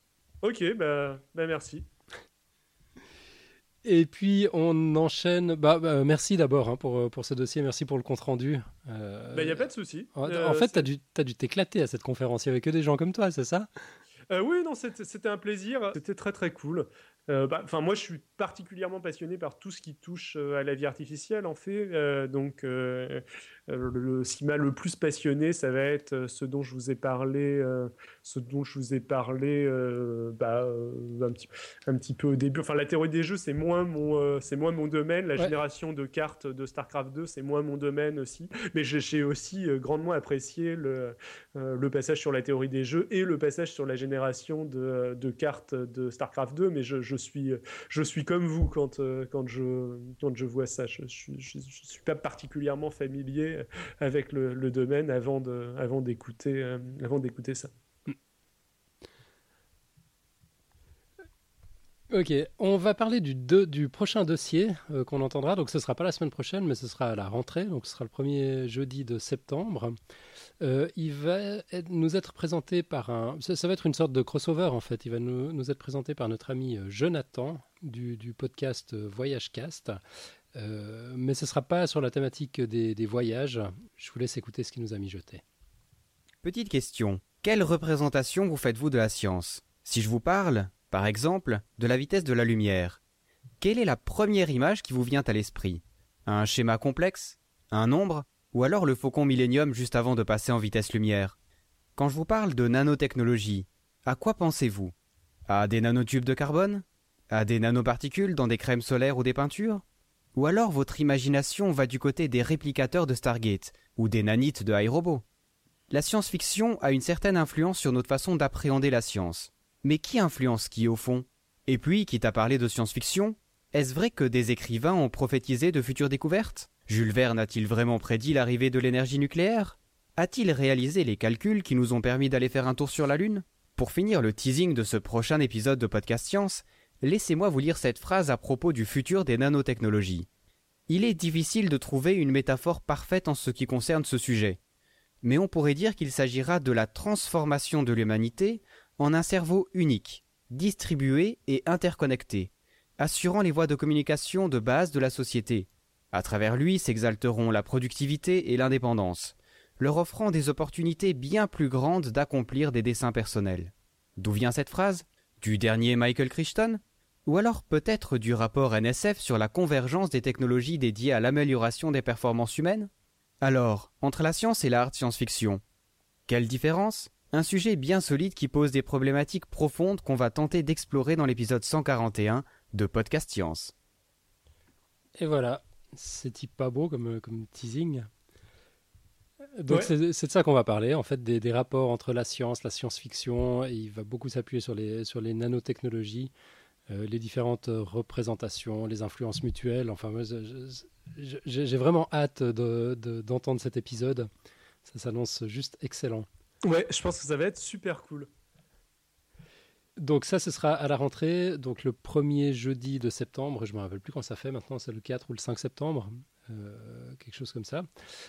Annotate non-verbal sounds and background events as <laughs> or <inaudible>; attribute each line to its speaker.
Speaker 1: Ok, bah, bah merci. <laughs>
Speaker 2: Et puis on enchaîne. Bah, bah, merci d'abord hein, pour, pour ce dossier, merci pour le compte rendu.
Speaker 1: Il euh... n'y a pas de souci.
Speaker 2: En,
Speaker 1: Euh,
Speaker 2: fait, tu as dû t'éclater à cette conférence. Il n'y avait que des gens comme toi, c'est ça?
Speaker 1: Euh, oui, non, c'était un plaisir. C'était très très cool. Euh, bah, moi, je suis particulièrement passionné par tout ce qui touche euh, à la vie artificielle, en fait. Donc, euh, le, ce qui m'a le plus passionné, ça va être euh, ce dont je vous ai parlé, euh, ce dont je vous ai parlé, bah, un petit, un petit peu au début. Enfin, la théorie des jeux, c'est moins mon, c'est moins mon domaine. La
Speaker 2: Ouais.
Speaker 1: génération de cartes de Starcraft 2, c'est moins mon domaine aussi. Mais j'ai aussi grandement apprécié le, le passage sur la théorie des jeux et le passage sur la génération de, de cartes de StarCraft 2, mais je, je suis, je suis comme vous quand, quand, je, quand je vois ça. Je ne je, je- je suis pas particulièrement familier avec le, domaine avant d'écouter euh, avant d'écouter ça.
Speaker 2: Ok, on va parler du, du prochain dossier euh, qu'on entendra. Donc, ce sera pas la semaine prochaine, mais ce sera à la rentrée. Donc, ce sera le premier jeudi de septembre. Euh, il va nous être présenté par un. Ça, va être une sorte de crossover en fait. Il va nous, être présenté par notre ami euh, Jonathan du, du podcast euh, Voyagecast. Euh, mais ce sera pas sur la thématique des, voyages. Je vous laisse écouter ce qu'il nous a mijoté.
Speaker 3: Petite question. Quelle représentation vous faites-vous de la science? Si je vous parle, par exemple, de la vitesse de la lumière, quelle est la première image qui vous vient à l'esprit? Un schéma complexe? Un nombre? Ou alors le faucon Millennium juste avant de passer en vitesse lumière? Quand je vous parle de nanotechnologie, à quoi pensez-vous? À des nanotubes de carbone? À des nanoparticules dans des crèmes solaires ou des peintures? Ou alors votre imagination va du côté des réplicateurs de Stargate ou des nanites de iRobot. La science-fiction a une certaine influence sur notre façon d'appréhender la science. Mais qui influence qui au fond? Et puis, quitte à parler de science-fiction, est-ce vrai que des écrivains ont prophétisé de futures découvertes? Jules Verne a-t-il vraiment prédit l'arrivée de l'énergie nucléaire? A-t-il réalisé les calculs qui nous ont permis d'aller faire un tour sur la Lune? Pour finir le teasing de ce prochain épisode de Podcast Science, laissez-moi vous lire cette phrase à propos du futur des nanotechnologies. Il est difficile de trouver une métaphore parfaite en ce qui concerne ce sujet mais on pourrait dire qu'il s'agira de la transformation de l'humanité en un cerveau unique, distribué et interconnecté, assurant les voies de communication de base de la société. À travers lui s'exalteront la productivité et l'indépendance, leur offrant des opportunités bien plus grandes d'accomplir des desseins personnels. D'où vient cette phrase? Du dernier Michael Crichton? Ou alors peut-être du rapport NSF sur la convergence des technologies dédiées à l'amélioration des performances humaines? Alors, entre la science et l'art science-fiction, quelle différence? Un sujet bien solide qui pose des problématiques profondes qu'on va tenter d'explorer dans l'épisode 141 de Podcast Science.
Speaker 2: Et voilà, c'est pas beau comme, comme teasing. Donc
Speaker 1: Ouais.
Speaker 2: c'est de ça qu'on va parler, en fait, des, des rapports entre la science, la science-fiction. Il va beaucoup s'appuyer sur les, sur les nanotechnologies, euh, les différentes euh, représentations, les influences mutuelles. Enfin, j'ai vraiment hâte de- de- d'entendre cet épisode. Ça s'annonce juste excellent.
Speaker 1: Ouais, je pense que ça va être super cool.
Speaker 2: Donc ça, ce sera à la rentrée, donc le premier jeudi de septembre. Je me rappelle plus quand ça fait maintenant, c'est le 4 ou le 5 septembre, euh, quelque chose comme ça.